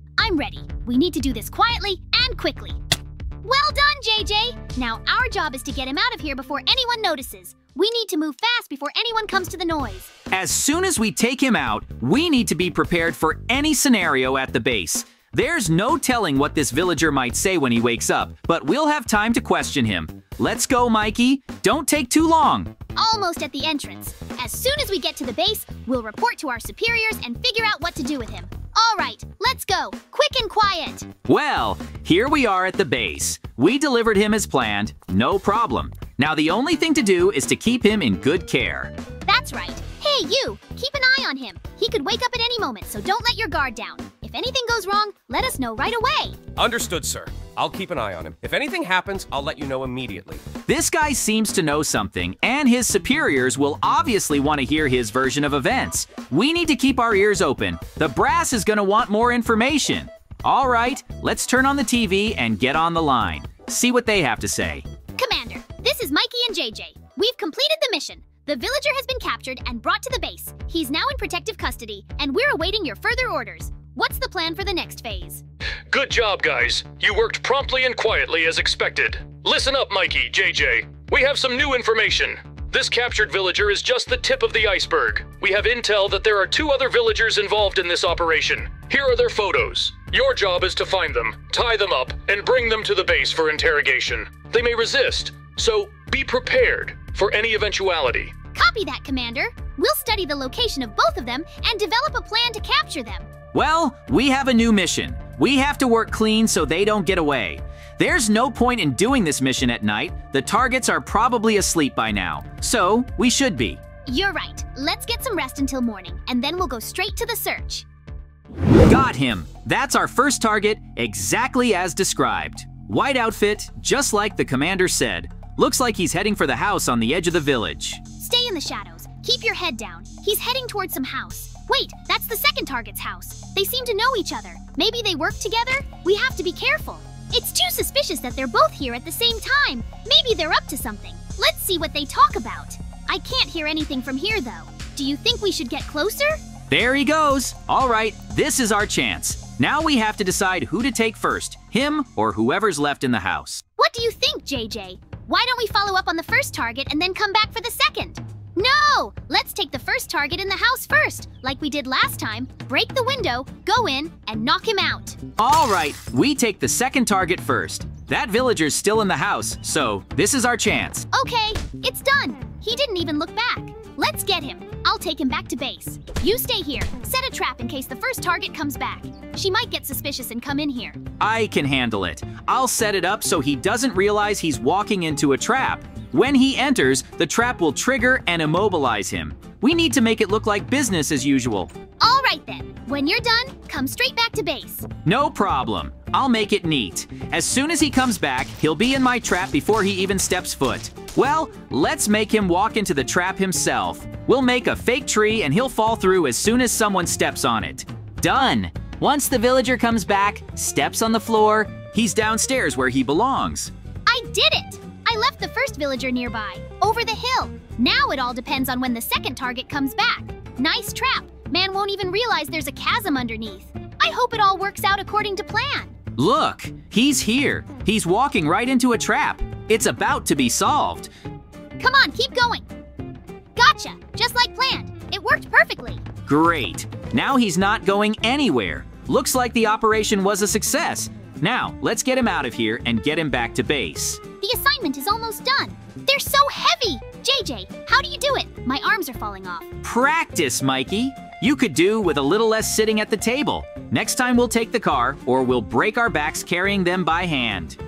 I'm ready. We need to do this quietly and quickly. Well done, JJ! Now our job is to get him out of here before anyone notices. We need to move fast before anyone comes to the noise. As soon as we take him out, we need to be prepared for any scenario at the base. There's no telling what this villager might say when he wakes up, but we'll have time to question him. Let's go, Mikey. Don't take too long. Almost at the entrance. As soon as we get to the base, we'll report to our superiors and figure out what to do with him. All right, let's go. Quick and quiet. Well, here we are at the base. We delivered him as planned, no problem. Now the only thing to do is to keep him in good care. That's right. Hey, you! Keep an eye on him. He could wake up at any moment, so don't let your guard down. If anything goes wrong, let us know right away. Understood, sir. I'll keep an eye on him. If anything happens, I'll let you know immediately. This guy seems to know something, and his superiors will obviously want to hear his version of events. We need to keep our ears open. The brass is going to want more information. All right, let's turn on the TV and get on the line. See what they have to say. Commander, this is Mikey and JJ. We've completed the mission. The villager has been captured and brought to the base. He's now in protective custody, and we're awaiting your further orders. What's the plan for the next phase? Good job, guys. You worked promptly and quietly as expected. Listen up, Mikey, JJ. We have some new information. This captured villager is just the tip of the iceberg. We have intel that there are two other villagers involved in this operation. Here are their photos. Your job is to find them, tie them up, and bring them to the base for interrogation. They may resist, so be prepared for any eventuality. Copy that, Commander. We'll study the location of both of them and develop a plan to capture them. Well, we have a new mission. We have to work clean so they don't get away. There's no point in doing this mission at night. The targets are probably asleep by now. So, we should be. You're right. Let's get some rest until morning, and then we'll go straight to the search. Got him! That's our first target, exactly as described. White outfit, just like the commander said. Looks like he's heading for the house on the edge of the village. Stay in the shadows. Keep your head down. He's heading towards some house. Wait, that's the second target's house. They seem to know each other. Maybe they work together? We have to be careful. It's too suspicious that they're both here at the same time. Maybe they're up to something. Let's see what they talk about. I can't hear anything from here, though. Do you think we should get closer? There he goes! All right, this is our chance. Now we have to decide who to take first, him or whoever's left in the house. What do you think, JJ? Why don't we follow up on the first target and then come back for the second? No! Let's take the first target in the house first, like we did last time. Break the window, go in, and knock him out. All right, we take the second target first. That villager's still in the house, so this is our chance. Okay, it's done. He didn't even look back. Let's get him. I'll take him back to base. You stay here. Set a trap in case the first target comes back. She might get suspicious and come in here. I can handle it. I'll set it up so he doesn't realize he's walking into a trap. When he enters, the trap will trigger and immobilize him. We need to make it look like business as usual. All right then. When you're done, come straight back to base. No problem. I'll make it neat. As soon as he comes back, he'll be in my trap before he even steps foot. Well, let's make him walk into the trap himself. We'll make a fake tree and he'll fall through as soon as someone steps on it. Done! Once the villager comes back, steps on the floor, he's downstairs where he belongs. I did it! I left the first villager nearby, over the hill. Now it all depends on when the second target comes back. Nice trap. Man won't even realize there's a chasm underneath. I hope it all works out according to plan. Look, he's here. He's walking right into a trap. It's about to be solved. Come on, keep going. Gotcha, just like planned. It worked perfectly. Great. Now he's not going anywhere. Looks like the operation was a success. Now, let's get him out of here and get him back to base. The assignment is almost done. They're so heavy! JJ, how do you do it? My arms are falling off. Practice, Mikey. You could do with a little less sitting at the table. Next time we'll take the car, or we'll break our backs carrying them by hand.